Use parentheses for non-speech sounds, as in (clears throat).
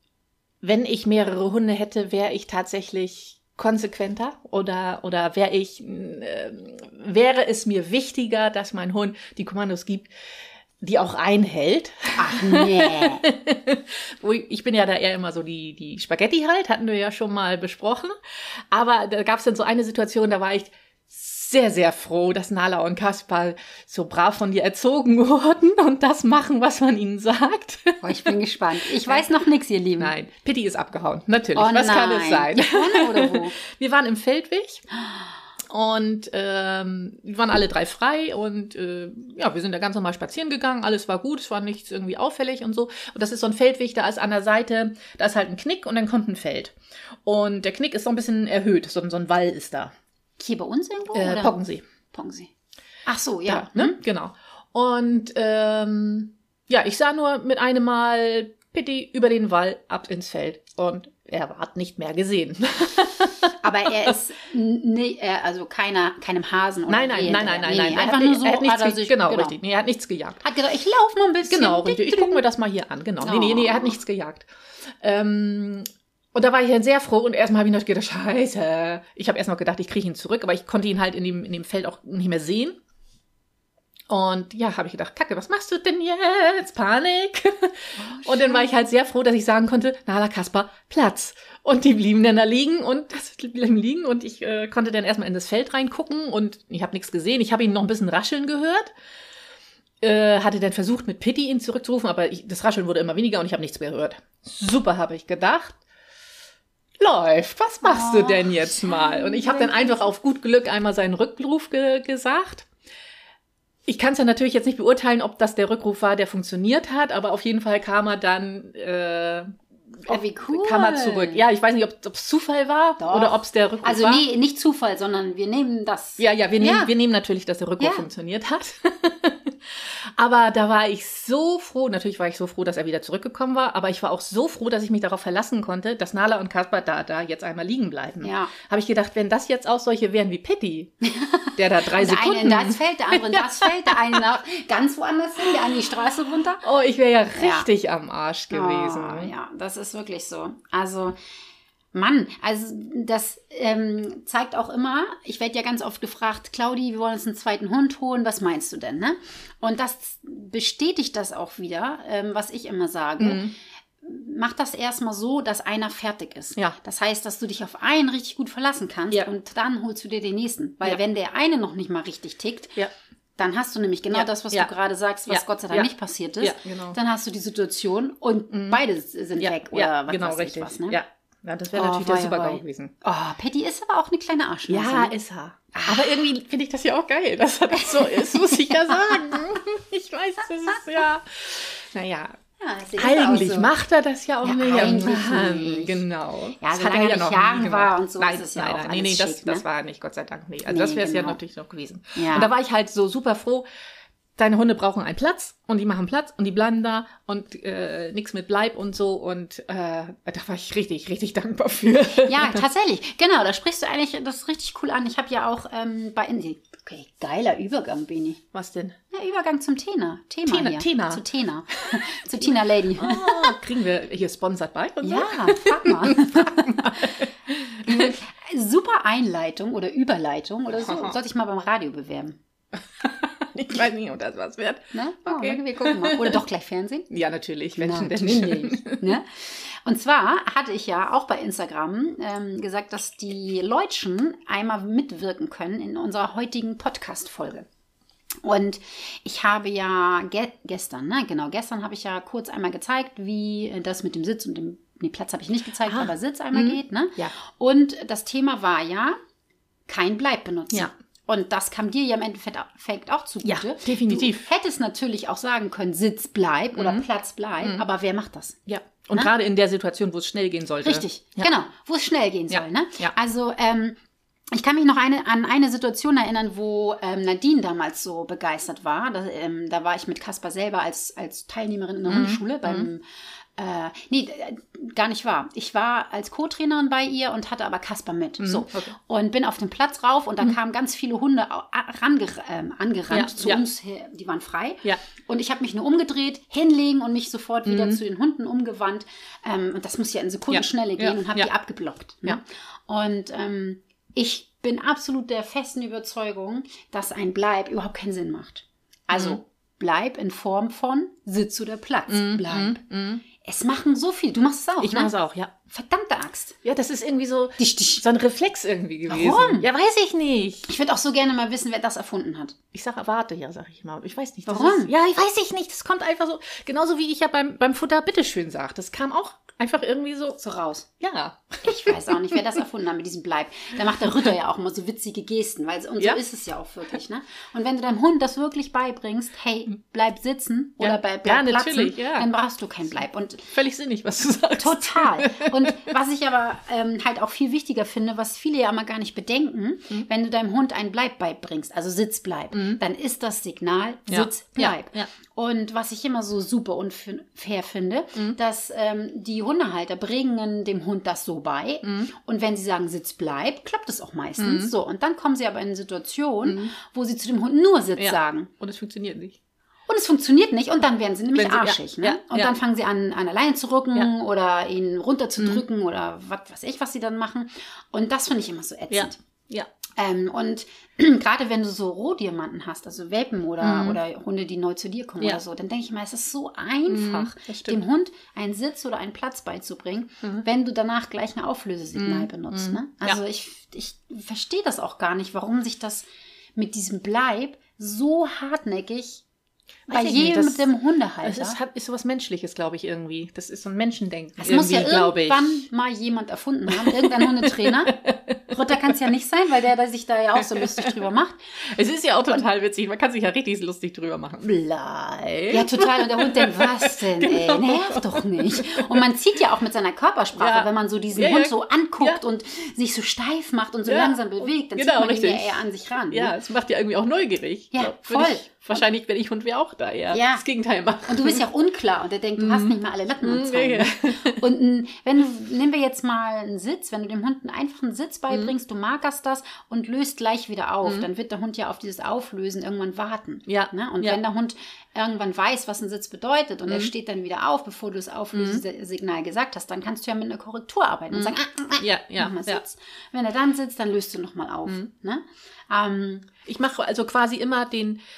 wenn ich mehrere Hunde hätte, wäre ich tatsächlich konsequenter oder, oder wäre ich, äh, wäre es mir wichtiger, dass mein Hund die Kommandos gibt, die auch einhält. Ach nee. (laughs) Wo ich ich bin ja da eher immer so die, die Spaghetti halt, hatten wir ja schon mal besprochen. Aber da gab es dann so eine Situation, da war ich sehr, sehr froh, dass Nala und Kaspar so brav von dir erzogen (laughs) wurden und das machen, was man ihnen sagt. (laughs) Boah, ich bin gespannt. Ich weiß noch nichts, ihr Lieben. Nein, Pitti ist abgehauen, natürlich. Oh was nein. kann es sein? Die Tonne oder (laughs) wo? Wir waren im Feldweg und ähm, wir waren alle drei frei und äh, ja, wir sind da ganz normal spazieren gegangen, alles war gut, es war nichts irgendwie auffällig und so. Und das ist so ein Feldweg, da ist an der Seite, da ist halt ein Knick und dann kommt ein Feld. Und der Knick ist so ein bisschen erhöht, so, so ein Wall ist da. Hier bei uns irgendwo? Äh, oder? Pockensee. Pockensee. Ach so, Ja, Oh, ja. Mhm. ne? Genau. Und ähm, ja, ich sah nur mit einem Mal Pitti über den Wall ab ins Feld und er ward nicht mehr gesehen. Aber (laughs) er ist n- nee, er- also keiner, keinem Hasen oder Nein, nein, Rehe nein, nein, nein, hinterher. Nee, nein. nee, Er Einfach hat- nur so er hat nichts hat er ge- sich, genau, richtig. Nee, er hat nichts gejagt. Hat gedacht, ich laufe mal ein bisschen. Genau, richtig. Ich gucke mir das mal hier an. Genau. Nee, nee, nee, er hat Oh. nichts gejagt. Ähm, und da war ich dann sehr froh und erstmal habe ich noch gedacht, scheiße. Ich habe erstmal gedacht, ich kriege ihn zurück, aber ich konnte ihn halt in dem, in dem Feld auch nicht mehr sehen. Und ja, habe ich gedacht, Kacke, was machst du denn jetzt? Panik. (laughs) und dann war ich halt sehr froh, dass ich sagen konnte, Nala Kasper, Platz. Und die blieben dann da liegen und (laughs) das blieben liegen und ich äh, konnte dann erstmal in das Feld reingucken und ich habe nichts gesehen. Ich habe ihn noch ein bisschen rascheln gehört. Äh, hatte dann versucht, mit Pitti ihn zurückzurufen, aber ich, das Rascheln wurde immer weniger und ich habe nichts mehr gehört. Super, habe ich gedacht. Läuft, was machst du Ach, denn jetzt mal? Und ich habe dann einfach auf gut Glück einmal seinen Rückruf ge gesagt. Ich kann es ja natürlich jetzt nicht beurteilen, ob das der Rückruf war, der funktioniert hat, aber auf jeden Fall kam er dann, äh, Oh, wie cool. kam er zurück. Ja, ich weiß nicht, ob es Zufall war Doch. oder ob es der Rückruf Also war. nee, nicht Zufall, sondern wir nehmen das. Ja, ja, wir nehmen, Ja. Wir nehmen natürlich, dass der Rückruf Ja. funktioniert hat. (laughs) aber da war ich so froh, natürlich war ich so froh, dass er wieder zurückgekommen war, aber ich war auch so froh, dass ich mich darauf verlassen konnte, dass Nala und Kaspar da, da jetzt einmal liegen bleiben. Ja. Habe ich gedacht, wenn das jetzt auch solche wären wie Pitti, der da (laughs) drei Der eine in Sekunden. (laughs) das Feld, der andere in das Feld, der eine nach ganz woanders hin, der an die Straße runter. oh, ich wäre ja richtig am Arsch gewesen. Ah, ja, das ist wirklich so. Also, Mann, also das ähm, zeigt auch immer, ich werde ja ganz oft gefragt, Claudi, wir wollen uns einen zweiten Hund holen, was meinst du denn? Ne? Und das bestätigt das auch wieder, ähm, was ich immer sage. Mhm. Mach das erstmal so, dass einer fertig ist. Ja. Das heißt, dass du dich auf einen richtig gut verlassen kannst Ja. und dann holst du dir den nächsten. Weil Ja. wenn der eine noch nicht mal richtig tickt, Ja. dann hast du nämlich genau Ja. das, was Ja. du gerade sagst, was Ja. Gott sei Dank Ja. nicht passiert ist. Ja, genau. Mhm. Dann hast du die Situation und beide sind weg oder was genau, weiß richtig. ich was. Ne? ja. ja, das wäre Oh, natürlich der wei, Super-GAU wei. gewesen. Oh, Patty ist aber auch eine kleine Arschlose. Ja, ne? ist er. Aber irgendwie finde ich das ja auch geil, dass er das so ist, muss ich ja sagen. (laughs) Ich weiß, das ist ja. Naja, ja sie ist eigentlich auch so. macht er das ja auch Ja, nicht. eigentlich Mann, nicht. Genau. Ja, Das solange er nicht nie jagen war gemacht. und so, nein, ist es ja nein, auch nein, nee, nee, alles das, schick, das ne? war nicht, Gott sei Dank nicht. Also Nee, das wäre es ja genau. natürlich noch gewesen. Ja. Und da war ich halt so super froh. Deine Hunde brauchen einen Platz und die machen Platz und die bleiben da und äh, nichts mit Bleib und so. Und äh, da war ich richtig, richtig dankbar für. Ja, tatsächlich. Genau, da sprichst du eigentlich das richtig cool an. Ich habe ja auch ähm, bei Indie. Okay, geiler Übergang, Bini. Was denn? Ja, Übergang zum Tena. Thema Tena, hier. Tena. Zu Tena. (laughs) Zu (laughs) Tina Lady. Ah, kriegen wir hier sponsored bei und Ja, so? frag mal. (laughs) Super Einleitung oder Überleitung (laughs) oder so. Sollte ich mal beim Radio bewerben. (laughs) Ich weiß nicht, ob das was wird. Ne? Okay. wir gucken mal. Oder doch gleich (laughs) Fernsehen. Ja, natürlich. Na, Menschen, natürlich, (laughs) ne? Und zwar hatte ich ja auch bei Instagram ähm, gesagt, dass die Leutschen einmal mitwirken können in unserer heutigen Podcast-Folge. Und ich habe ja ge gestern, ne, genau, gestern habe ich ja kurz einmal gezeigt, wie äh, das mit dem Sitz und dem nee, Platz habe ich nicht gezeigt, Ah. aber Sitz einmal Mhm. geht. Ne? Ja. Und das Thema war ja, kein Bleib benutzen. Ja. Und das kam dir ja im Endeffekt auch zugute. Ja, definitiv. Mhm. Du hättest natürlich auch sagen können, Sitz bleib oder Platz bleib, aber wer macht das? Ja. Und gerade in der Situation, wo es schnell gehen sollte. Richtig, Ja. genau, wo es schnell gehen Ja, soll. Ne? ja. Also ähm, ich kann mich noch eine, an eine Situation erinnern, wo ähm, Nadine damals so begeistert war. Da, ähm, da war ich mit Caspar selber als, als Teilnehmerin Mhm. in der Hundeschule beim äh, nee, äh, gar nicht wahr. Ich war als Co-Trainerin bei ihr und hatte aber Kasper mit. So. Mhm. okay. Mhm. Und bin auf den Platz rauf und da kamen ganz viele Hunde au- a- ranger, ähm, angerannt Ja, zu ja. uns. her- Die waren frei. Ja. Mhm. Und ich habe mich nur umgedreht, hinlegen und mich sofort wieder zu den Hunden umgewandt. Ähm, und das muss ja in Sekundenschnelle Ja, gehen ja, und habe ja. die abgeblockt. Ne? Und ähm, ich bin absolut der festen Überzeugung, dass ein Bleib überhaupt keinen Sinn macht. Also Mhm. Bleib in Form von Sitz oder Platz. Bleib. Es machen so viel. Du machst es auch. Mhm. Ich ne? mache es auch, ja. Verdammte Axt. Ja, das ist irgendwie so, Dich, dich. so ein Reflex irgendwie gewesen. Warum? Ja, weiß ich nicht. Ich würde auch so gerne mal wissen, wer das erfunden hat. Ich sage, warte, ja, sage ich immer. Ich weiß nicht. das Warum? Ist, ja, ich weiß ich nicht. Das kommt einfach so. Genauso wie ich ja beim, beim Futter bitteschön sage. Das kam auch einfach irgendwie so. So raus. Ja. Ich weiß auch nicht, wer das erfunden hat mit diesem Bleib. Da macht der Ritter ja auch immer so witzige Gesten, weil so- und so Ja. ist es ja auch wirklich, ne? Und wenn du deinem Hund das wirklich beibringst, hey, bleib sitzen Ja. oder bleib, Ja, bleib platzen, natürlich, ja. dann brauchst du kein Bleib. Und Völlig sinnig, was du sagst. (laughs) Total. Und was ich aber ähm, halt auch viel wichtiger finde, was viele ja immer gar nicht bedenken, Mhm. wenn du deinem Hund einen Bleib beibringst, also Sitz bleib, dann ist das Signal Ja. Sitz bleib. Ja, ja. Und was ich immer so super unfair finde, Mhm. dass ähm, die Hundehalter bringen dem Hund das so bei. Mhm. Und wenn sie sagen Sitz bleib, klappt es auch meistens. So. Und dann kommen sie aber in Situationen, wo sie zu dem Hund nur Sitz Mhm. Ja. sagen. Und es funktioniert nicht. Und es funktioniert nicht und dann werden sie nämlich Wenn sie- ja, arschig. ne? ja, und ja. dann fangen sie an, an der Leine zu rücken Ja. Mhm. oder ihn runterzudrücken oder was weiß ich, was sie dann machen. Und das finde ich immer so ätzend. Ja. Ähm, und (clears throat) gerade wenn du so Rohdiamanten hast, also Welpen oder, Mhm. oder Hunde, die neu zu dir kommen Ja. oder so, dann denke ich mal, es ist so einfach, Mhm, das stimmt. dem Hund einen Sitz oder einen Platz beizubringen, Mhm. wenn du danach gleich ein Auflösesignal Mhm, benutzt. mhm. Ne? Ja. Also ich, ich verstehe das auch gar nicht, warum sich das mit diesem Bleib so hartnäckig Weiß bei ich nicht, jedem das- Hundehalter. Es ist, halt hat, ist sowas Menschliches, glaube ich, irgendwie. Das ist so ein Menschendenken. Das muss irgendwie, ja glaube ich. irgendwann mal jemand erfunden haben, irgendein (laughs) Hundetrainer. Rutter kann es ja nicht sein, weil der, der sich da ja auch so lustig drüber macht. Es ist ja auch total witzig. Man kann sich ja richtig lustig drüber machen. Bleib. Ja, total. Und der (laughs) Hund denkt, was denn, Genau. ey? Nervt doch nicht. Und man zieht ja auch mit seiner Körpersprache, Ja. wenn man so diesen Ja, ja. Hund so anguckt Ja. und sich so steif macht und so Ja. langsam bewegt, dann Genau, zieht man ihn ja richtig. eher an sich ran. Ja, Ne? es macht ja irgendwie auch neugierig. Ja, Glaub, würd voll. Ich, wahrscheinlich, wenn ich Hund wäre, auch da, ja. Ja. Das Gegenteil machen. Und du bist ja auch unklar und der denkt, du hast nicht mal alle Latten am Mhm, Zaun. ne? ja, ja. (laughs) Und ein, wenn du, nehmen wir jetzt mal einen Sitz, wenn du dem Hund einen einfachen Sitz Mhm. beibringst, du magerst das und löst gleich wieder auf, dann wird der Hund ja auf dieses Auflösen irgendwann warten. Ja. Ne? Und Ja. Mhm. wenn der Hund irgendwann weiß, was ein Sitz bedeutet und er steht dann wieder auf, bevor du das Auflösesignal gesagt hast, dann kannst du ja mit einer Korrektur arbeiten und sagen, ah, ah, ah, Ja, Mhm. ja, nochmal ja. Mhm. Sitz. Wenn er dann sitzt, dann löst du nochmal auf. Ne? Ähm, Ich mache also quasi immer den,